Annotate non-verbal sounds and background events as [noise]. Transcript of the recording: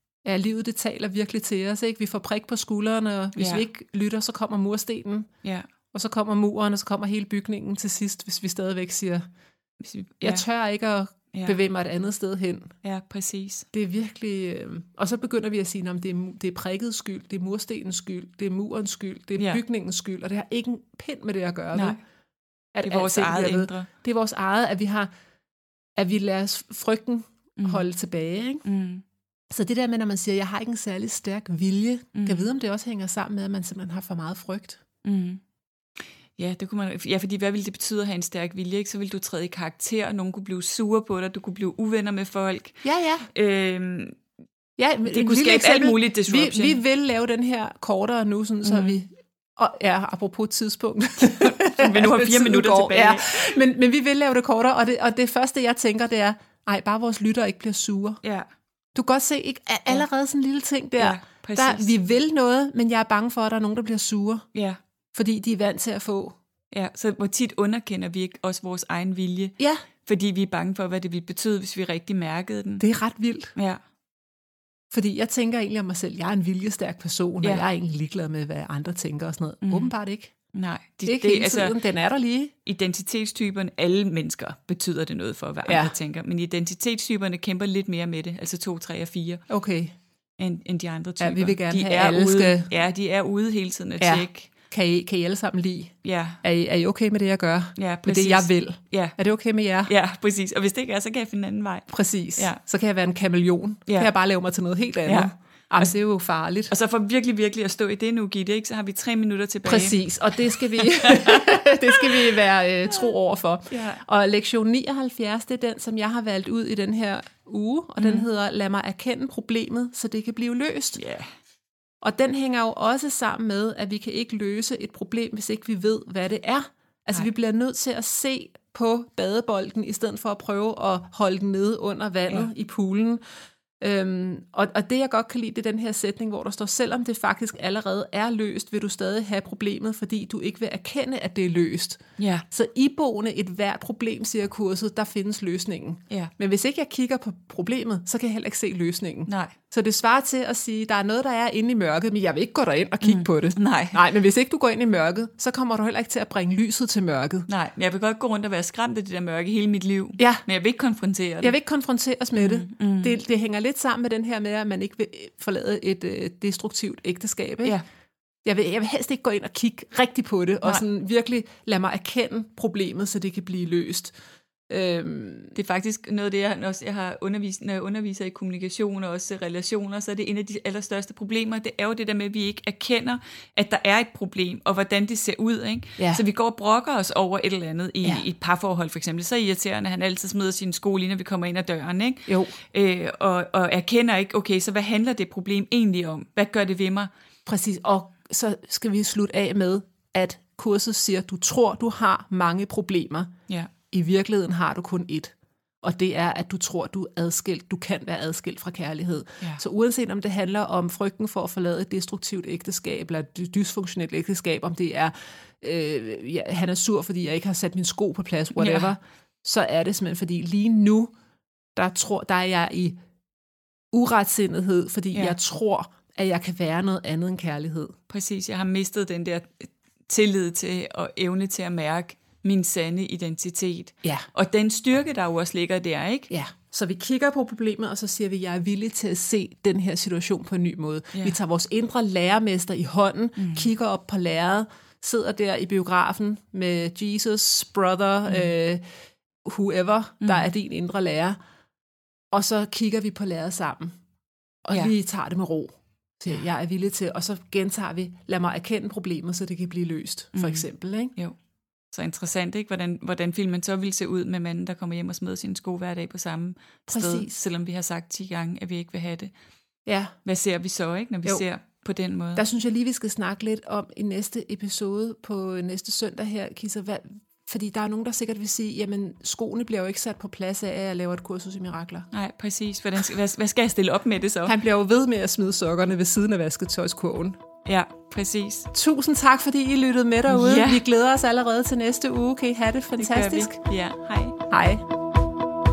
Ja, livet det taler virkelig til os, ikke? Vi får prik på skuldrene, og hvis Ja. ja. vi ikke lytter, så kommer murstenen, Ja. og så kommer muren, og så kommer hele bygningen til sidst, hvis vi stadigvæk siger, Hvis vi, ja, jeg tør ikke at ja, bevæge mig et andet sted hen. ja, præcis. Det er virkelig... Øh... Og så begynder vi at sige, om det er, mu- det er prikkets skyld, det er murstenens skyld, det er murens skyld, det er Ja. ja. bygningens skyld, og det har ikke en pind med det at gøre. Nej, vel? At det er vores alting eget bliver ved. indre. Det er vores eget, at vi har at vi lader os frygten Mm. holde tilbage. Ikke? Mm. Så det der med, når man siger, jeg har ikke en særlig stærk vilje, Mm. mm. kan vide, om det også hænger sammen med, at man simpelthen har for meget frygt. Mm. Ja, det kunne man, ja, fordi hvad ville det betyde at have en stærk vilje? Ikke? Så ville du træde i karakter, og nogen kunne blive sure på dig, du kunne blive uvenner med folk. Ja, ja. Øhm, ja men det et kunne lille skabe alt eksempel. muligt disruption. Vi, vi vil lave den her kortere nu, sådan, så Mhm. vi... Og, ja, apropos [laughs] tidspunkt. vi nu har fire Tiden minutter tilbage. Ja. Men, men vi vil lave det kortere, og det, og det første, jeg tænker, det er, ej, bare vores lytter ikke bliver sure. ja, Du kan godt se, ikke A- allerede sådan en lille ting der. ja, præcis. der vi vil noget, men jeg er bange for, at der er nogen, der bliver sure, ja, fordi de er vant til at få. ja, så hvor tit underkender vi ikke også vores egen vilje, Ja, fordi vi er bange for, hvad det ville betyde, hvis vi rigtig mærkede den. det er ret vildt. Ja, Fordi jeg tænker egentlig om mig selv, jeg er en viljestærk person, ja. Ja. og jeg er egentlig ligeglad med, hvad andre tænker og sådan noget. Mhm. Mm. Åbenbart ikke. nej. Det, ikke hele altså, tiden, den er der lige. identitetstyperne, alle mennesker betyder det noget for, hvad andre Ja. tænker, men identitetstyperne kæmper lidt mere med det, altså 2, 3 og 4, Okay, end, end de andre typer. Ja, vi vil gerne de have, er alle ude, skal- Ja, de er ude hele tiden at Ja. tjekke. kan I, kan I alle sammen lide? Ja, Er I, er I okay med det, jeg gør? ja, Med præcis. det, jeg vil? Ja, Er det okay med jer? ja, præcis. Og hvis det ikke er, så kan jeg finde en anden vej. Præcis. Ja. Så kan jeg være en kameleon. Ja. Ja. Kan jeg bare lave mig til noget helt andet? Ja. Ja. Jamen, det er jo farligt. Og så for virkelig, virkelig at stå i det nu, Gitte, ikke? så har vi tre minutter tilbage. Præcis, og det skal vi, [laughs] det skal vi være øh, tro over for. Ja. Og lektion 79, det er den, som jeg har valgt ud i den her uge, og mm. Mhm. den hedder, lad mig erkende problemet, så det kan blive løst. Ja, yeah. Og den hænger jo også sammen med, at vi kan ikke løse et problem, hvis ikke vi ved, hvad det er. Altså, Nej. Nej. vi bliver nødt til at se på badebolden, i stedet for at prøve at holde den nede under vandet ja. i poolen. Øhm, og, og det, jeg godt kan lide, det er den her sætning, hvor der står, selvom det faktisk allerede er løst, vil du stadig have problemet, fordi du ikke vil erkende, at det er løst. ja, Så iboende et hvert problem, siger kurset, der findes løsningen. ja. Men hvis ikke jeg kigger på problemet, så kan jeg heller ikke se løsningen. Nej, Så det svarer til at sige, der er noget, der er inde i mørket, men jeg vil ikke gå derind og kigge mm. på det. nej. Nej, men hvis ikke du går ind i mørket, så kommer du heller ikke til at bringe lyset til mørket. Nej, men jeg vil godt gå rundt og være skræmt af det der mørke hele mit liv. Ja. Men jeg vil ikke konfrontere det. Jeg vil ikke konfronteres med det. Mm. det. Det hænger lidt sammen med den her med, at man ikke vil øh, forlade et øh, destruktivt ægteskab. Ikke? Ja, Jeg, vil, jeg vil helst ikke gå ind og kigge rigtigt på det, Nej. og Nej. sådan virkelig lade mig erkende problemet, så det kan blive løst. Øhm, det er faktisk noget af det, jeg, også, jeg har undervist, når jeg underviser i kommunikation og også relationer, så er det en af de allerstørste problemer, det er jo det der med, at vi ikke erkender, at der er et problem, og hvordan det ser ud. Ikke? Ja. Så vi går og brokker os over et eller andet i, ja. Ja. i et parforhold, for eksempel. Så irriterende, at han altid smider sine sko lige, når vi kommer ind ad døren. Ikke? Jo. Øh, og, og erkender ikke, okay, så hvad handler det problem egentlig om? Hvad gør det ved mig? Præcis, og så skal vi slutte af med, at kurset siger, du tror, du har mange problemer. Ja, I virkeligheden har du kun ét. Og det er, at du tror, du er adskilt. Du kan være adskilt fra kærlighed. Ja. Så uanset om det handler om frygten for at forlade et destruktivt ægteskab, eller et dy- dysfunktionelt ægteskab, om det er, øh, ja, han er sur, fordi jeg ikke har sat min sko på plads, whatever, Ja. ja. så er det simpelthen, fordi lige nu, der, tror, der er jeg i uretsindighed, fordi Ja. ja. jeg tror, at jeg kan være noget andet end kærlighed. præcis. Jeg har mistet den der tillid til og evne til at mærke, min sande identitet. Ja. Og den styrke, der jo også ligger der, ikke? Ja, så vi kigger på problemet, og så siger vi, at jeg er villig til at se den her situation på en ny måde. Ja. Vi tager vores indre lærermester i hånden, mm. kigger op på lærret, sidder der i biografen med Jesus, brother, mm. øh, whoever, der er din indre lærer, og så kigger vi på lærret sammen. Og Ja. ja. vi tager det med ro. Til, jeg er villig til, og så gentager vi, lad mig erkende problemet, så det kan blive løst, for eksempel. Ikke? Jo. Så interessant, ikke? Hvordan, hvordan filmen så ville se ud med manden, der kommer hjem og smider sine sko hver dag på samme sted, Præcis. selvom vi har sagt 10 gange, at vi ikke vil have det. Ja. Hvad ser vi så, ikke, når vi jo. Jo. ser på den måde? Der synes jeg lige, vi skal snakke lidt om i næste episode på næste søndag her, Kisser. Hvad, fordi der er nogen, der sikkert vil sige, jamen skoene bliver jo ikke sat på plads af, at jeg laver et kursus i mirakler. Nej, præcis. Hvordan, skal- hvad, hvad skal jeg stille op med det så? Han bliver jo ved med at smide sokkerne ved siden af vasketøjskurven. Ja, præcis. Tusind tak, fordi I lyttede med derude. Ja. Vi glæder os allerede til næste uge. Kan I have det Det gør vi. fantastisk? Ja, hej. Hej.